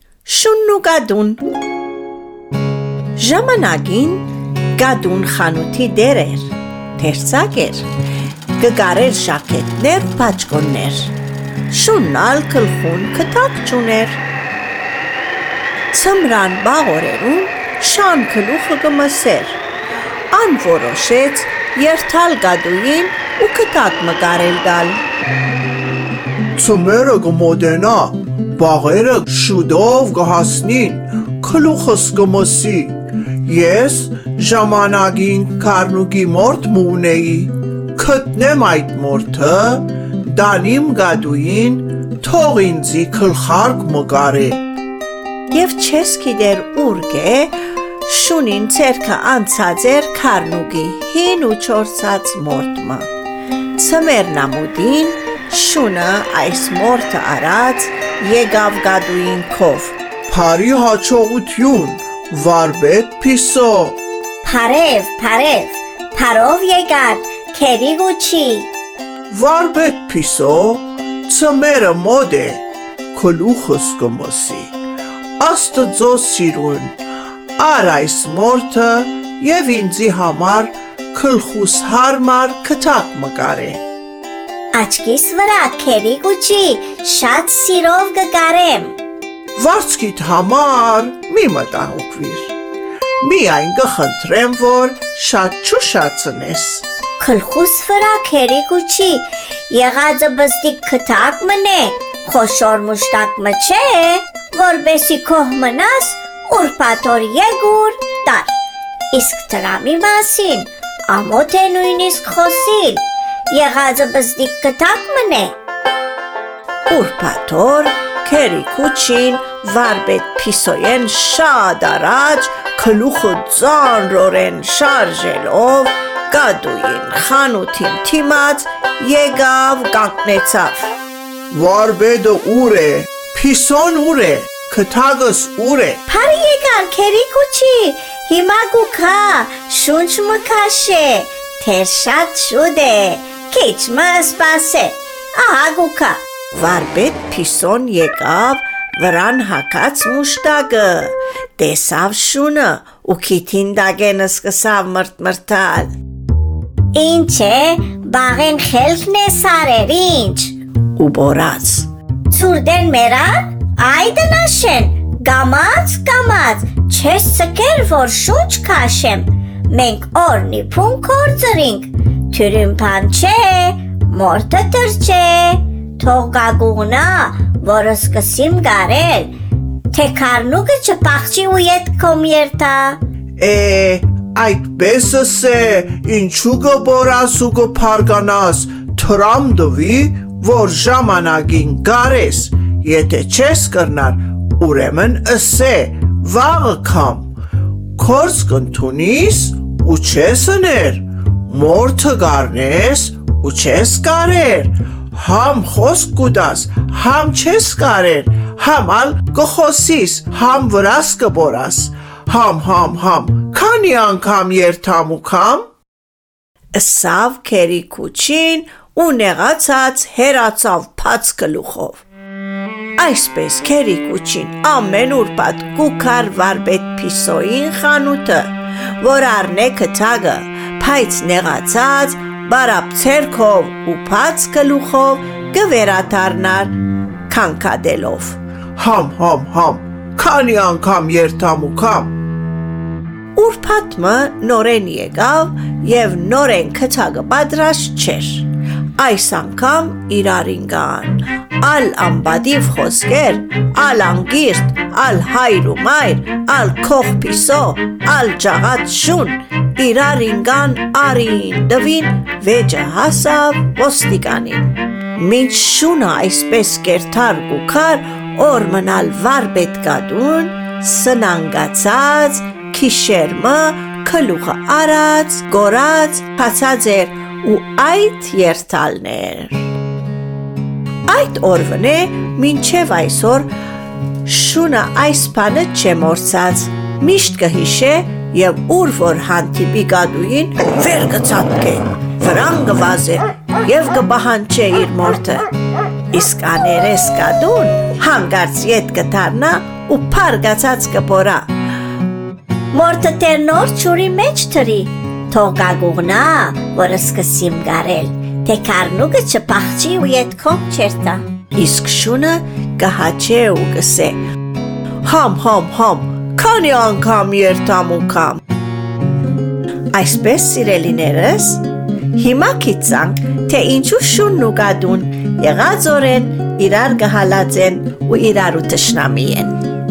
Շունն ու գադուն Ժամանակին գադուն խանութի դեր էր Թերցակ էր Գգարեր շակետներ պաճկոններ Շուննալ կլխուն կտակ ճուներ Ցմրան բաղորերուն շան կլուխը գմսեր Անորոշեց երթալ գադուին ու կտակ մկարել գալ։ Ծմերը կմոտենա, բաղերը շուտով կհասնին, քլուխս կմսի։ Ես ժամանակին Կարնուկի մորթ մունեի, գտնեմ այդ մորթը, դանիմ գադուին, թող ինձի քլխարկ մկարե։ Եվ չես գիտեր ուր գե, շունին ցերկը անցած էր քարնուկի հին ու չորցած մորտմը։ Ցմերնամուդին շունը այս մորտը արած եկավ գադուին քով։ Փարի հաջողություն, վարպետ Փիսո։ Փարև, փարև, փարով եկար, քերի գուչի։ Վարպետ Փիսո, ծմերը մոդ է, քլուխս կմսի։ Աստծո սիրուն Ար այս մորթը եւ ինձի համար քլխուս հարմար քթակ մկարե։ Աչքիս վրա քերի գուչի, շատ սիրով կգարեմ։ Վարցքիդ համար մի մտահոգվիր։ Միայն կխնդրեմ, որ շատ չուշացնես։ Քլխուս վրա քերի գուչի, եղածը բստիկ քթակ մնե, խոշոր մուշտակ մչե, որբեսի քոհ մնաս ուրբաթոր եգուր տար։ Իսկ տրամի մասին ամոթ է նույնիսկ խոսիլ, եղածը բզդիկ կտակ մնե։ Ուրբաթոր քերի քուչին վարբետ փիսոյեն շատ առաջ քլուխը ծանրորեն շարժելով կադուին խանութին թիմած եկավ կանգնեցավ Վարբեդը ուր է, փիսոն ուր է, քթագս ուր է։ Փարի եկար քերի քուչի, հիմա գուքա, շունչ մքաշե, թեր շատ շուտ է, քիչ մը սպասե։ Ահա գուքա։ Վարպետ Փիսոն եկավ վրան հակած մուշտակը, տեսավ շունը ու քիթին դագենը սկսավ մրտմրտալ։ Ինչ է, բաղեն խելքն է սարեր, ինչ։ Ու բորած։ Ցուրդեն մերան, Այ դնաշեն, գամած կամած, չես ցկեր որ շունչ քաշեմ։ Մենք օրնի փուն կորձրինք, թյուրին փան չէ, մորտը տրչե, թող գագուղնա, որը սկսիմ գարել, թե քարնուկը չփախչի ու ետ կոմ երթա։ Է, այդպեսս է, ինչու կբորաս ու կփարգանաս, թրամ դվի, որ ժամանակին գարես, Եթե չես կրնար, ուրեմն ըսե, վաղը կամ, կորս կնթունիս ու չես ըներ, մորթը գարնես ու չես կարեր, համ խոսք կուդաս, համ չես կարեր, համ ալ կխոսիս, համ վրաս կբորաս, համ, համ, համ, քանի անգամ երթամ ու կամ, Սավ քերի քուչին ու նեղացած հերացավ փած գլուխով Այսպես քերիկուչին ամեն ուրբաթ կուքար վարպետ Փիսոյին խանութը, որ առնե քթագը, փայց նեղացած, բարապ ցերքով ու փած գլուխով կվերաթարնար քանքադելով։ Համ, համ, համ, քանի անգամ երթամ ու կամ։ Ուրբաթը նորեն եկավ եւ նորեն քթագը պատրաստ չէր այս անգամ իրարին գան։ Ալ ամբադիվ խոսքեր, ալ անգիրտ, ալ հայր ու մայր, ալ քող պիսո, ալ ջաղատ շուն, իրարին գան արին դվին, վեջը հասավ ոստիկանին։ Մինչ շունը այսպես կերթար ու քար, օր մնալ վար պետկադուն, սնանգացած, քիշերմը, քլուխը արած, գորած, հացած էր ու այդ երթալներ։ Այդ օրվնե մինչև այսօր շունը այս բանը չեմորցած, միշտ կհիշե եւ ուր որ հանդիպի գադուին վեր կցածկե, վրան կվազե եւ կբահանչե իր մորթը։ Իսկ աներես կադուն հանգարց ետ կդառնա ու փարգացած կբորա։ Մորտը տեր նոր ճուրի մեջ թրի։ Թող գագուղնա, որ սկսիմ գարել, թե կարնուկը չփախչի ու ետքոմ չերտա։ Իսկ շունը կհաչե ու կսե. Համ, համ, համ, քանի անգամ երթամ ու կամ։ Այսպես սիրելիներս, հիմա գիտանք, թե ինչու շունն ու գադուն եղած օրեն իրար կհալածեն ու իրարու տշնամի են։